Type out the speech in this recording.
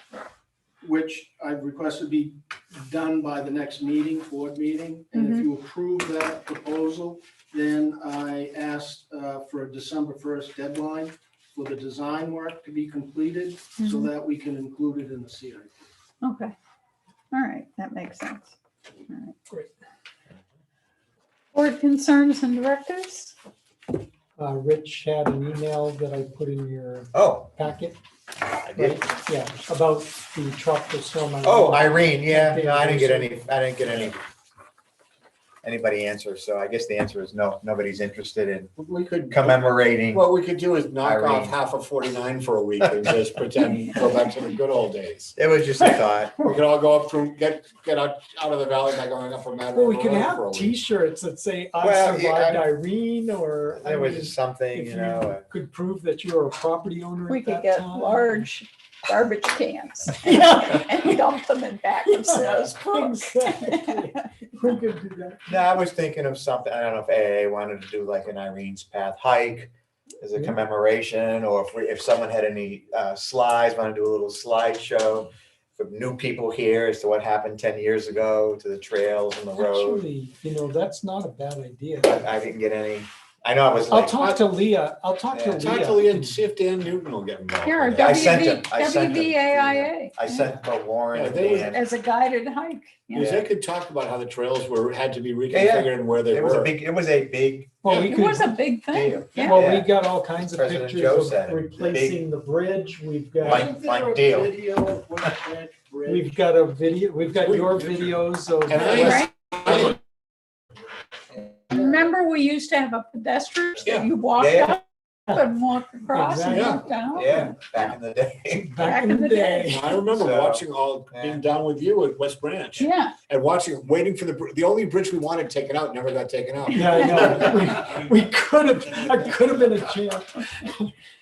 which I've requested be done by the next meeting, board meeting. And if you approve that proposal, then I asked, uh, for a December first deadline for the design work to be completed so Mhm. that we can include it in the CIP. Okay. All right, that makes sense. All right. Great. Board concerns and directives? uh, Rich had an email that I put in your Oh, packet, I did. yeah, about the tropical storm. Oh, Irene, yeah, no, I didn't get any, I didn't get any. Anybody answer, so I guess the answer is no, nobody's interested in We could. commemorating. What we could do is knock off Irene. half of forty-nine for a week and just pretend, go back to the good old days. It was just a thought. We could all go up from, get, get out, out of the valley by going up a Mad Well, River we could Road for a have week. T-shirts that say, I Well, yeah, survived I- Irene, or I It was mean, just something, if you you know. uh, Could prove that you're a property owner We at could that get time. large garbage cans and dump them in back of Sarah's book. Exactly. We could do that. No, I was thinking of something, I don't know if AA wanted to do like an Irene's Path hike as a Yeah. commemoration, or if we, if someone had any uh, slides, want to do a little slideshow for new people here as to what happened ten years ago to the trails and the road. Actually, you know, that's not a bad idea. But I didn't get any, I know I was I'll like, talk to Leah, I'll talk to Yeah. Talk to Lee Leah. and see if Dan Newton will get involved. Here, with that. I sent WB, them, I sent them. WBAIA. I sent the Yeah, Warren. they were- and- As a guided hike. Because yeah. they could talk about how the trails were, had to be Yeah, yeah. reconfigured and where they It was a were. big, it was a big, Well, we It could, was a big thing, deal. yeah. well, we Yeah. got all kinds of President pictures Joe of said, big- replacing the bridge, we've got, Like- Isn't there like a Dale. Video of what that bridge we've got a video, we've got We- your videos of. And I- Right? I- Remember, we used to have a pedestrian, Yeah. you walked Yeah. up and walked across and Exactly. walked down. yeah, back in the day. Back in the day. I remember So- watching all, being down with you at West Branch Yeah, and watching, waiting for the, br- the only bridge we wanted taken out never got taken out. Yeah, I know. We- We could have, I could have been a champ.